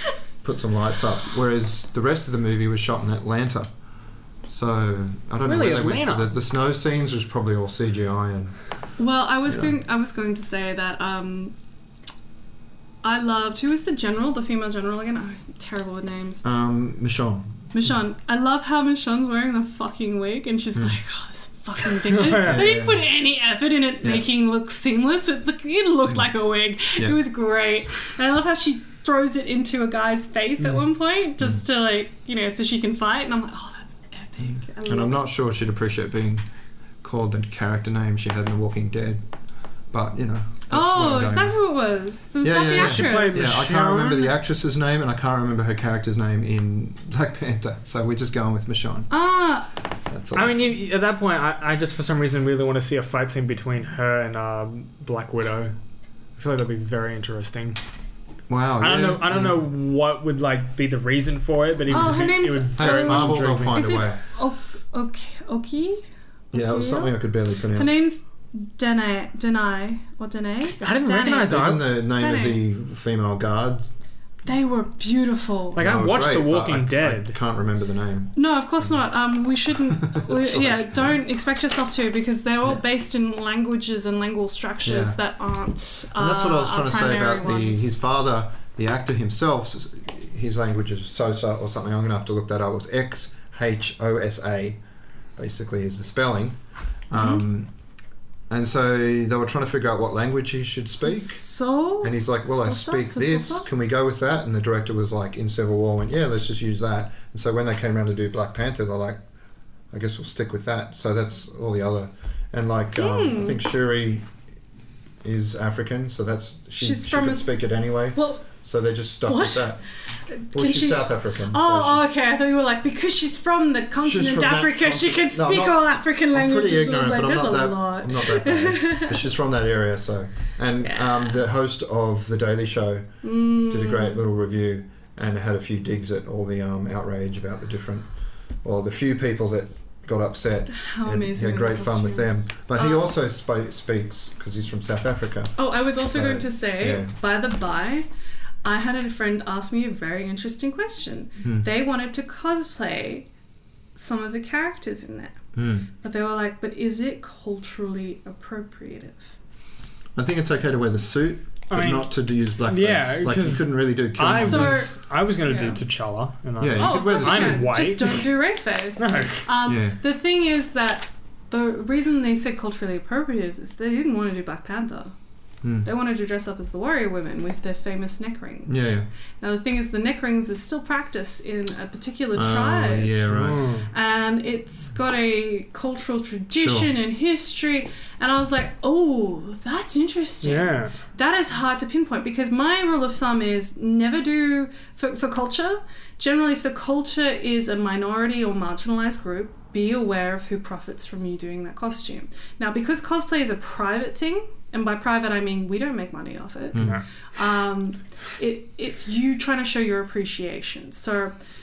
put some lights up. Whereas the rest of the movie was shot in Atlanta. So I don't Really, know where they went. Atlanta? for The, the snow scenes was probably all CGI and Well, I was Yeah. going. I was going to say that. Um, I loved who was the general, the female general again. I was terrible with names. um, Michonne. Michonne. I love how Michonne's wearing the fucking wig, and she's Mm. like, "Oh, this fucking thing." I didn't, I Yeah. didn't put any effort in it Yeah. making look seamless. It, look- it looked Mm. like a wig. Yeah. It was great, and I love how she throws it into a guy's face at Hmm. Mm. one point just to like you know so she can fight. And I'm like, "Oh, that's epic." I And love I'm not sure she'd appreciate being called the character name she had in The Walking Dead. But you know. That's what Oh, I'm is going that with. who it was? Was Yeah, that yeah, the yeah. actress? She plays Yeah, I can't Michonne? remember the actress's name, and I can't remember her character's name in Black Panther. So we're just going with Michonne. Ah, That's all. I mean, you, at that point, I, I just for some reason really want to see a fight scene between her and um, Black Widow. I feel like that'd be very interesting. Wow. I don't yeah. know. I don't know what would like be the reason for it, but it, Oh, would, her it name's- would Hey, very it's much Marvel, intrigue they'll me. find Is a it- way. O- okay, Oki? Yeah, it was something I could barely pronounce. Her name's Danae, Danae or Danae. I didn't Danny. recognize Even her. the name of the female guard. They were beautiful. Like I were watched great, The but Walking I- I Dead. can't remember the name. No, of course not. Um, we shouldn't. we, It's like- yeah, don't expect yourself to because they're all Yeah. based in languages and lingual structures Yeah. that aren't. Uh, And that's what I was our trying to say primary about the ones. his father, the actor himself. s- His language is Sosa or something. I'm going to have to look that up. It was X H O S A, basically is the spelling. Mm-hmm. Um, and so they were trying to figure out what language he should speak. So And he's like, "Well, I Sosa? speak The this. Sosa? Can we go with that?" And the director was like, "In Civil War, went yeah, let's just use that." And so when they came around to do Black Panther, they're like, "I guess we'll stick with that." So that's all the other, and like um, I Hmm. think Shuri is African, so that's she, She's she from could a s- speak it anyway. well, So they just stuck What? with that. Well, Can she's she- South African. oh, so okay. I thought you were like because she's from the continent from that Africa, she can continent. No, I'm speak not- all African she, I'm languages. pretty And I was ignorant, but I'm not like, There's that. a lot. I'm not that bad. but she's from that area, so and um, the host of the Daily Show. Mm. did a great little review and had a few digs at all the um, outrage about the different, or the few people that got upset. How and amazing! Had great fun with them. costumes. But he Oh. also sp- speaks because he's from South Africa. Oh, I was also So, going to say, yeah. by the by, I had a friend ask me a very interesting question. Hmm. They wanted to cosplay some of the characters in there, but they were like, "But is it culturally appropriative?" I think it's okay to wear the suit, I but mean, not to do use blackface. yeah, like you 'cause couldn't really do. killing I with- So- was I was gonna Yeah. do T'Challa. And I, Yeah, you oh, could of wear course the you suit. I'm can. white. Just don't do race face. No. Um, Yeah. The thing is that the reason they said culturally appropriative is they didn't want to do Black Panther. Hmm. They wanted to dress up as the warrior women with their famous neck rings. Yeah, yeah. Now the thing is, the neck rings is still practiced in a particular Oh, tribe. yeah, right. Oh. Mm. and it's got a cultural tradition and history. And I was like, oh, that's interesting. Yeah. That is hard to pinpoint because my rule of thumb is never do for, for culture. Generally, if the culture is a minority or marginalized group, be aware of who profits from you doing that costume. Now, because cosplay is a private thing, and by private I mean we don't make money off it No. um, it, it's you trying to show your appreciation. So